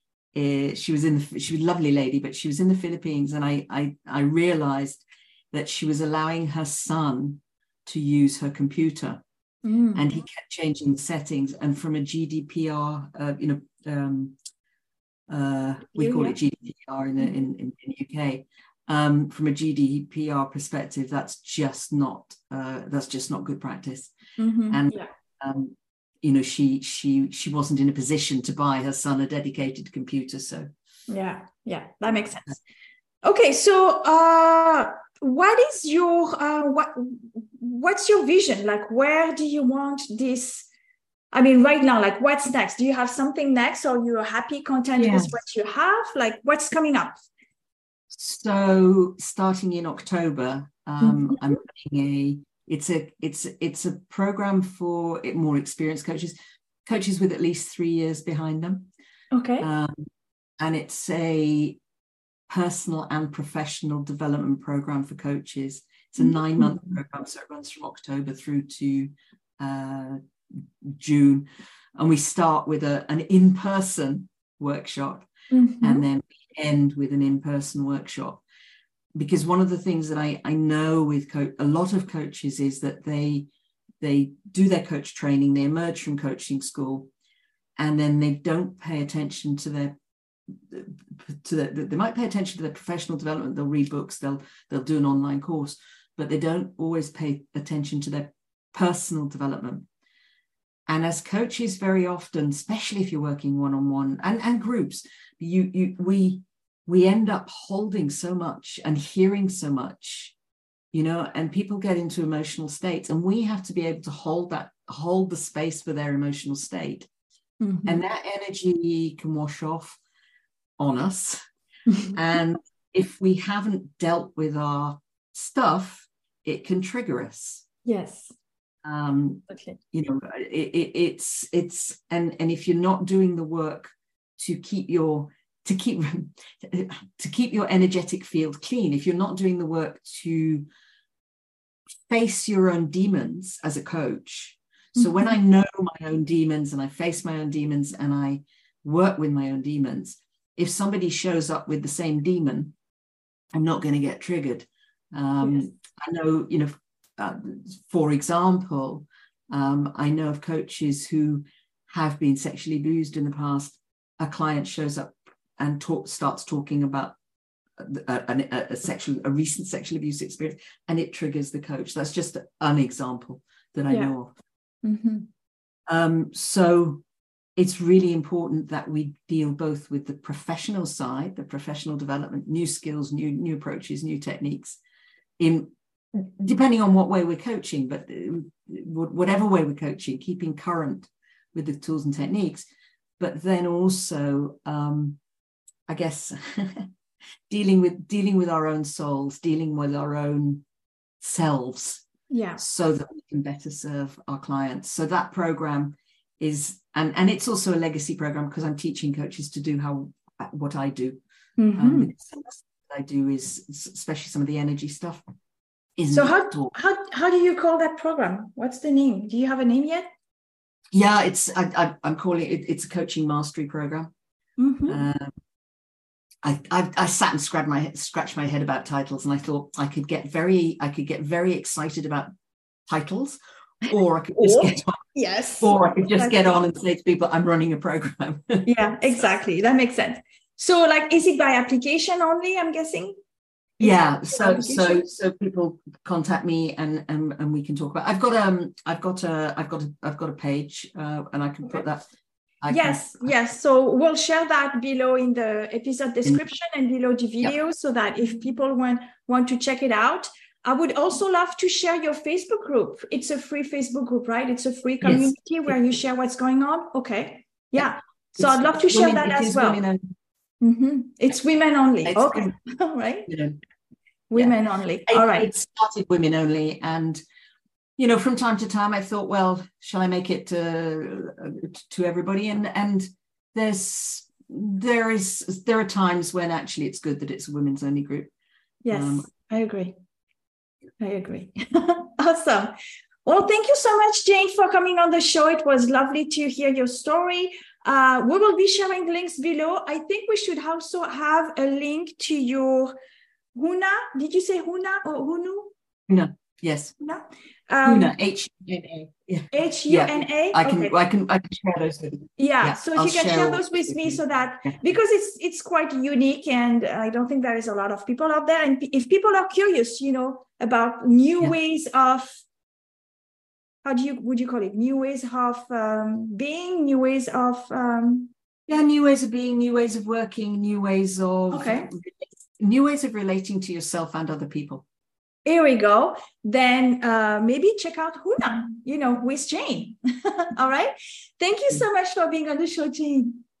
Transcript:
uh, she was in the she was a lovely lady but she was in the philippines and i i i realized that she was allowing her son to use her computer. Mm. and he kept changing the settings and from a gdpr uh, you know um, uh, we call Yeah. it gdpr in the, in, in, in the uk um, from a gdpr perspective that's just not uh, that's just not good practice Mhm. and yeah. um, you know she she she wasn't in a position to buy her son a dedicated computer so Yeah, yeah, that makes sense. Okay, so uh, what is your uh, what what's your vision? Like, where do you want this? I mean, right now, like, what's next? Do you have something next, or you're happy, content with what you have? Like, what's coming up? So starting in October, um, Mhm. I'm running a it's a it's it's a program for more experienced coaches, coaches with at least three years behind them, Okay. um, and it's a personal and professional development program for coaches. It's a Mhm. nine month program, so it runs from October through to uh, June, and we start with a an in person workshop Mhm. and then we end with an in-person workshop. Because one of the things that I, I know with co- a lot of coaches is that they they do their coach training they emerge from coaching school and then they don't pay attention to their to the, they might pay attention to their professional development they'll read books they'll they'll do an online course but they don't always pay attention to their personal development. And as coaches very often especially if you're working one-on-one and, and groups you you we we end up holding so much and hearing so much you know and people get into emotional states and we have to be able to hold that hold the space for their emotional state Mhm. and that energy can wash off on us and if we haven't dealt with our stuff it can trigger us yes. um Okay. you know it, it, it's it's and and if you're not doing the work to keep your to keep to keep your energetic field clean if you're not doing the work to face your own demons as a coach so when i know my own demons and i face my own demons and i work with my own demons if somebody shows up with the same demon i'm not going to get triggered um, Yes. i know you know uh, for example um, I know of coaches who have been sexually abused in the past. A client shows up and talk, starts talking about a, a, a sexual, a recent sexual abuse experience, and it triggers the coach. That's just an example that I Yeah. know of. Mhm. Um, so it's really important that we deal both with the professional side, the professional development, new skills, new new approaches, new techniques, in depending on what way we're coaching, but whatever way we're coaching, keeping current with the tools and techniques, but then also, um, I guess, dealing with dealing with our own souls, dealing with our own selves, Yeah. so that we can better serve our clients. So that program is, and and it's also a legacy program because I'm teaching coaches to do how what I do. Mhm. Um, because some of the stuff that I do is, especially some of the energy stuff. So how, how how do you call that program? What's the name? Do you have a name yet? Yeah, it's I, I, I'm calling it. It's a coaching mastery program. Mhm. Um, I, I I sat and scratched my scratched my head about titles, and I thought I could get very I could get very excited about titles, or I could just Or- get on, Yes. or I could just get on and say to people, I'm running a program. Yeah, exactly. That makes sense. So, like, is it by application only? I'm guessing. yeah Is it so so so people contact me and and and we can talk about i've got um i've got a i've got a i've got a page uh, and i can put that Can- yes, yes. So we'll share that below in the episode description and below the video so that if people want want to check it out. I would also love to share your Facebook group. It's a free Facebook group, right? It's a free community where you share what's going on. Okay. Yeah. So it's I'd love to share women- that as well. women only, Mhm. It's women only. It's okay. All right. you know. Women only. All right. it started women only and you know from time to time i thought well shall i make it uh, to everybody and and there's there is there are times when actually it's good that it's a women's only group Yes, um, I agree. I agree. awesome. Well, thank you so much, Jane, for coming on the show. It was lovely to hear your story. Uh, we will be sharing links below. I think we should also have a link to your Huna. Did you say Huna or Hunu? No. Yes. No. Um, Huna. H U N A. Yeah. H U N A. I can. Okay. I can. I can share those with you. Yeah. yeah. So if you can share those with me, so that yeah. because it's it's quite unique, and I don't think there is a lot of people out there. And if people are curious, you know, about new yeah. ways of how do you would you call it new ways of um, being new ways of um... yeah new ways of being new ways of working new ways of okay new ways of relating to yourself and other people here we go. Then uh, maybe check out huna you know with jane. All right? Thank you so much for being on the show jane.